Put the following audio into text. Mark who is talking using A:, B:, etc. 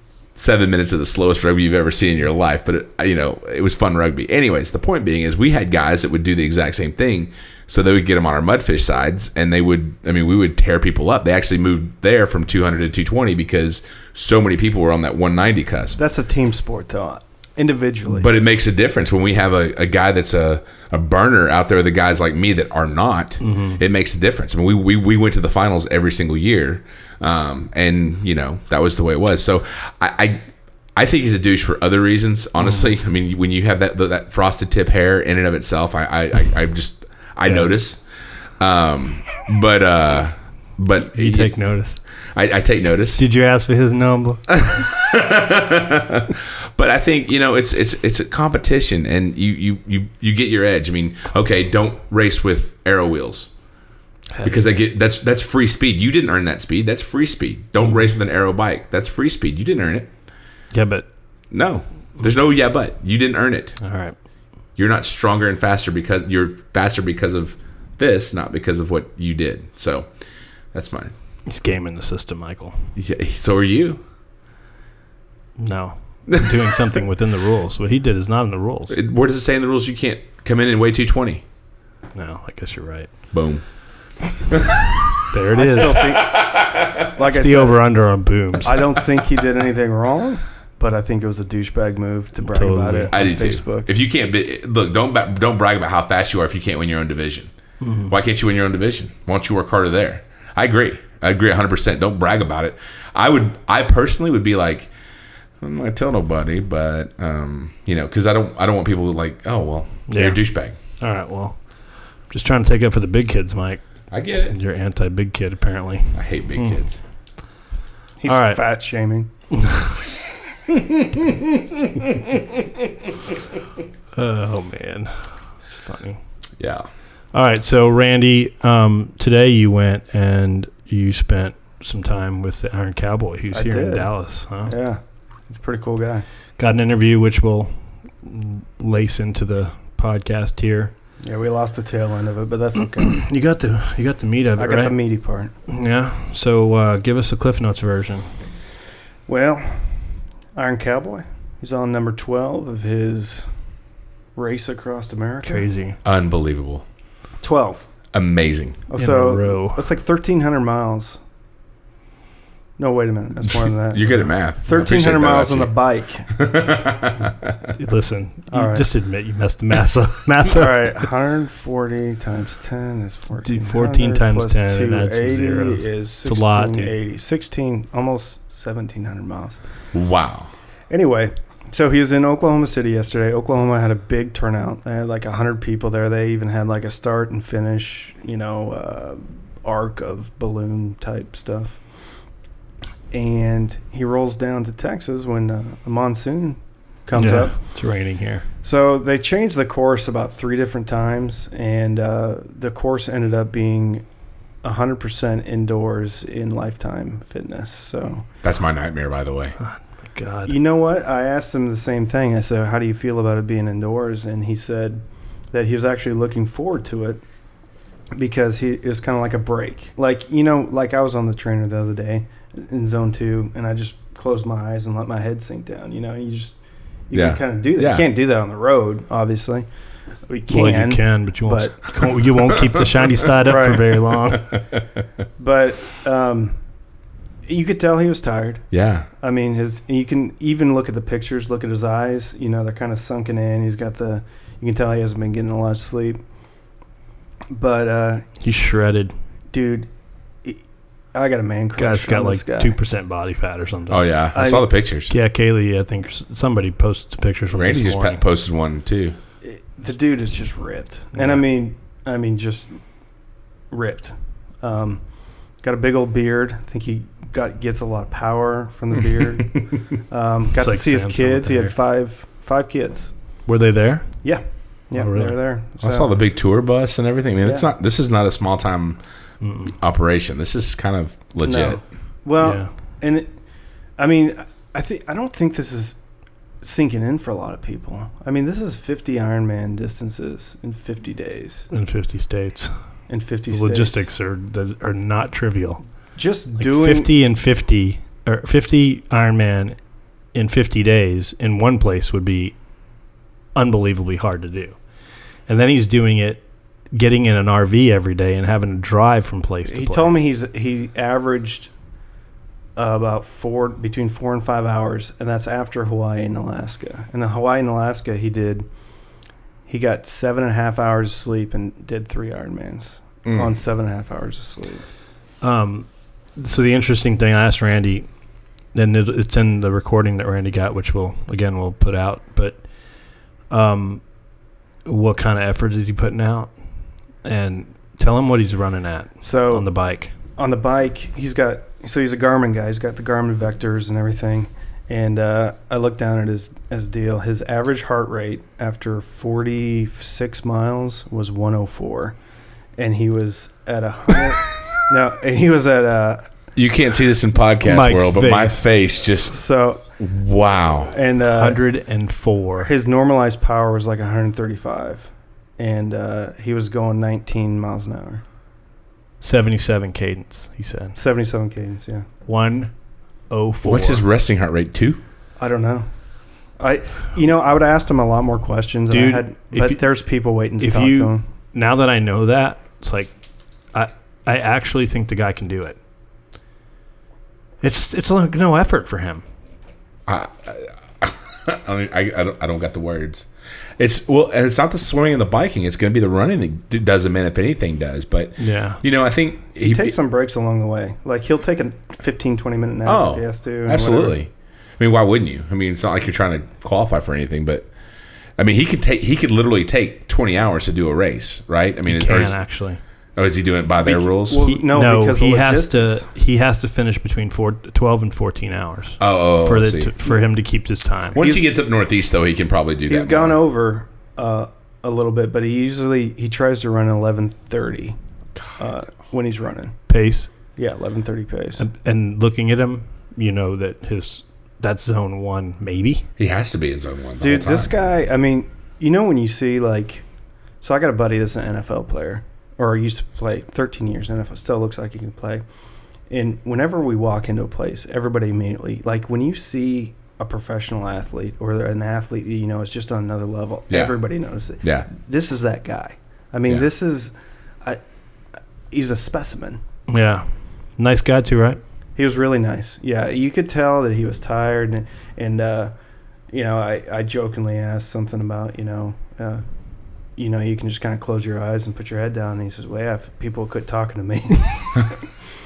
A: seven minutes of the slowest rugby you've ever seen in your life. But it, you know, it was fun rugby. Anyways, the point being is we had guys that would do the exact same thing, so they would get them on our mudfish sides, and they would. I mean, we would tear people up. They actually moved there from 200 to 220 because so many people were on that 190 cusp.
B: That's a team sport, though. Individually,
A: But it makes a difference when we have a, a guy that's a, a burner out there, the guys like me that are not.
C: Mm-hmm.
A: It makes a difference. I mean, we, we, we went to the finals every single year. Um, and, you know, that was the way it was. So I, I, I think he's a douche for other reasons, honestly.
C: Mm-hmm.
A: I mean, when you have that that frosted tip hair in and of itself, I, I, I, I just, I notice. Um, but, uh, but
C: You take notice.
A: I, I take notice.
C: Did you ask for his number?
A: But I think you know it's it's it's a competition, and you you you you get your edge. I mean, okay, don't race with arrow wheels because I get that's that's free speed. You didn't earn that speed. That's free speed. Don't race with an arrow bike. That's free speed. You didn't earn it.
C: Yeah, but
A: No, there's no yeah, but you didn't earn it.
C: all right.
A: You're not stronger and faster because you're faster because of this, not because of what you did. So that's mine.
C: He's gaming the system, Michael.
A: Yeah, so are you?
C: No, I'm doing something within the rules. What he did is not in the rules.
A: It- Where does it say in the rules you can't come in and weigh two twenty?
C: No, I guess you're right.
A: Boom.
C: There it
B: I
C: is.
B: still think, like I
C: the
B: said,
C: over under on booms.
B: I don't think he did anything wrong, but I think it was a douchebag move to brag about
C: Totally.
B: it
A: I
B: on
A: do too.
B: Facebook.
A: If you can't be, look, don't ba- don't brag about how fast you are if you can't win your own division.
B: Mm-hmm.
A: Why can't you win your own division? Why don't you work harder there? I agree. I agree 100. percent Don't brag about it. I would. I personally would be like, I'm not gonna tell nobody, but um, you know, because I don't. I don't want people to like, oh well,
C: Yeah.
A: you're a douchebag.
C: all right, well, just trying to take up for the big kids, Mike.
A: I get it.
C: You're anti big kid, apparently.
A: I hate big
B: Mm.
A: kids.
B: He's
C: All right.
B: fat shaming.
C: Oh man, it's funny.
A: Yeah.
C: All right, so Randy, um, today you went and you spent some time with the Iron Cowboy, who's
B: I
C: here in
B: did.
C: Dallas. Huh?
B: Yeah, he's a pretty cool guy.
C: Got an interview, which we'll lace into the podcast here.
B: Yeah, we lost the tail end of it, but that's okay.
C: You got the you got the meat of
B: I
C: it,
B: got the
C: right?
B: meaty part.
C: yeah. So uh, give us the Cliff Notes version.
B: Well, Iron Cowboy. He's on number twelve of his race across America.
C: Crazy.
A: Unbelievable.
B: Twelve.
A: Amazing.
B: Oh,
C: In
B: so
C: a row.
B: that's like thirteen hundred miles. No, wait a minute. That's more than that.
A: You're good at math. I
B: Thirteen
A: appreciate
B: hundred
A: that
B: miles on
A: about
B: the bike.
C: Listen,
B: All
C: you
B: right.
C: just admit you messed the math up. Math
B: All
C: up.
B: right, 140 times 10 is 14.
C: 14 times 10 and add some zeros.
B: is
C: It's a lot, dude.
B: 1680. 16, almost 1700 miles.
A: you. Wow.
B: Anyway, so he was in Oklahoma City yesterday. Oklahoma had a big turnout. They had like 100 people there. They even had like a start and finish, you know, uh, arc of balloon type stuff. And he rolls down to Texas when uh, a monsoon comes
C: Yeah,
B: up.
C: It's raining here.
B: So they changed the course about three different times, and uh, the course ended up being 100% indoors in Lifetime Fitness. So
A: That's my nightmare, by the way.
C: God.
B: you know what? I asked him the same thing. I said, "How do you feel about it being indoors?" And he said that he was actually looking forward to it because he it was kind of like a break. Like you know, like I was on the trainer the other day in Zone Two, and I just closed my eyes and let my head sink down. You know, you just you
A: Yeah.
B: can kind of do that.
A: Yeah.
B: You can't do that on the road, obviously. We can,
C: Well, you can, but you won't. you won't keep the shiny side up for
B: Right.
C: very long.
B: but um, you could tell he was tired.
A: Yeah.
B: I mean, his you can even look at the pictures, look at his eyes. You know, they're kind of sunken in. He's got the you can tell he hasn't been getting a lot of sleep. But uh,
C: He's shredded.
B: dude, he- I got a man
C: Guy's
B: crush
C: got
B: on
C: like
B: this guy.
C: two percent body fat or something.
A: Oh yeah. I,
B: I-
A: saw the pictures.
C: Yeah, Kaylee, I think s- somebody posted some pictures from
A: Randy
C: this
A: just pa-
C: morning.
A: posted one too.
B: It- the dude is just ripped, and
C: Yeah.
B: I mean, I mean, just ripped. Um, got a big old beard. I think he got gets a lot of power from the beard. um, got
C: It's
B: to
C: like
B: see his
C: Samson
B: kids. He had
C: there.
B: five five kids.
C: Were they there?
B: Yeah, yeah,
C: Oh, really?
B: they were there.
A: I saw the big tour bus and everything. Man, it's
B: Yeah.
A: not. This is not a small time operation. This is kind of legit.
B: Well,
C: yeah.
B: and it, I mean, I think I don't think this is sinking in for a lot of people. I mean, this is 50 Ironman distances in 50 days
C: in 50 states.
B: in 50
C: The
B: states.
C: logistics are does- are not trivial.
B: Just
C: Like
B: doing
C: 50 and 50 or 50 Ironman in 50 days in one place would be unbelievably hard to do. And then he's doing it getting in an RV every day and having to drive from place to
B: He
C: place.
B: told me he's he averaged uh, about four between four and five hours, and that's after Hawaii and Alaska. And the Hawaii and Alaska, he did he got seven and a half hours of sleep and did three Ironmans
A: Mm.
B: on seven and a half hours of sleep.
C: Um, so the interesting thing I asked Randy, and it, it's in the recording that Randy got, which we'll again we'll put out. But um, what kind of effort is he putting out? And tell him what he's running at
B: So
C: on the bike.
B: on the bike, he's got so he's a Garmin guy. He's got the Garmin vectors and everything. And uh, I looked down at his his deal. His average heart rate after 46 miles was 104, and he was at a hundred. no, and he was at uh
A: You can't see this in podcast
C: Mike's
A: world, but my
C: face.
A: face just
B: so
A: wow.
B: and uh,
C: Hundred and four.
B: his normalized power was like 135, and uh, he was going 19 miles an hour,
C: 77 cadence, he said.
B: 77 cadence. Yeah,
C: 104.
A: What's his resting heart rate? Two.
B: I don't know. I, you know, I would ask him a lot more questions,
C: Dude,
B: and I had,
C: if
B: but
C: you-
B: there's people waiting to
C: if
B: talk
C: you-
B: to him.
C: Now that I know that, it's like I I actually think the guy can do it. It's it's like no effort for him.
A: I, I, I, mean, I, I, don't, I don't got the words. It's well, and it's not the swimming and the biking. It's going to be the running that d- does him in, if anything does. But
C: Yeah.
A: you know, I think he,
B: He takes some breaks along the way. Like he'll take a 15, 20 minute nap
A: Oh,
B: if he has to. and whatever.
A: absolutely. I mean, why wouldn't you? I mean, it's not like you're trying to qualify for anything, but I mean, he could take he could literally take 20 hours to do a race, right? I mean, is- or,
C: can
A: is,
C: actually.
A: or is he doing it by their rules?
B: well- no, because of
C: he has to
B: logistics.
C: he has to finish between four, 12 and fourteen hours
A: oh, oh,
C: for
A: I
C: the
A: see.
C: to, for him to keep this time.
A: once he gets up northeast, though, he can probably do that.
B: He's gone
A: more.
B: over uh, a little bit, but he usually he tries to run eleven thirty uh, when he's running.
C: Pace
B: Yeah, eleven thirty pace.
C: and, and looking at him, you know that his that's zone one maybe.
A: He has to be in zone one, the
B: Dude,
A: whole
B: this
A: time.
B: guy. I mean, you know when you see like, so I got a buddy that's an NFL player, or used to play thirteen years in NFL. Still looks like he can play. And whenever we walk into a place, everybody immediately like when you see a professional athlete or an athlete that you know is just on another level.
A: Yeah.
B: Everybody notices it.
A: Yeah,
B: This is that guy. I mean,
A: Yeah.
B: this is, I, he's a specimen.
C: Yeah, nice guy too, right?
B: He was really nice. Yeah, you could tell that he was tired, and, and uh, you know, I, I jokingly asked something about you know, uh, you know, you can just kind of close your eyes and put your head down. And he says, "Well, yeah, if people quit talking to me."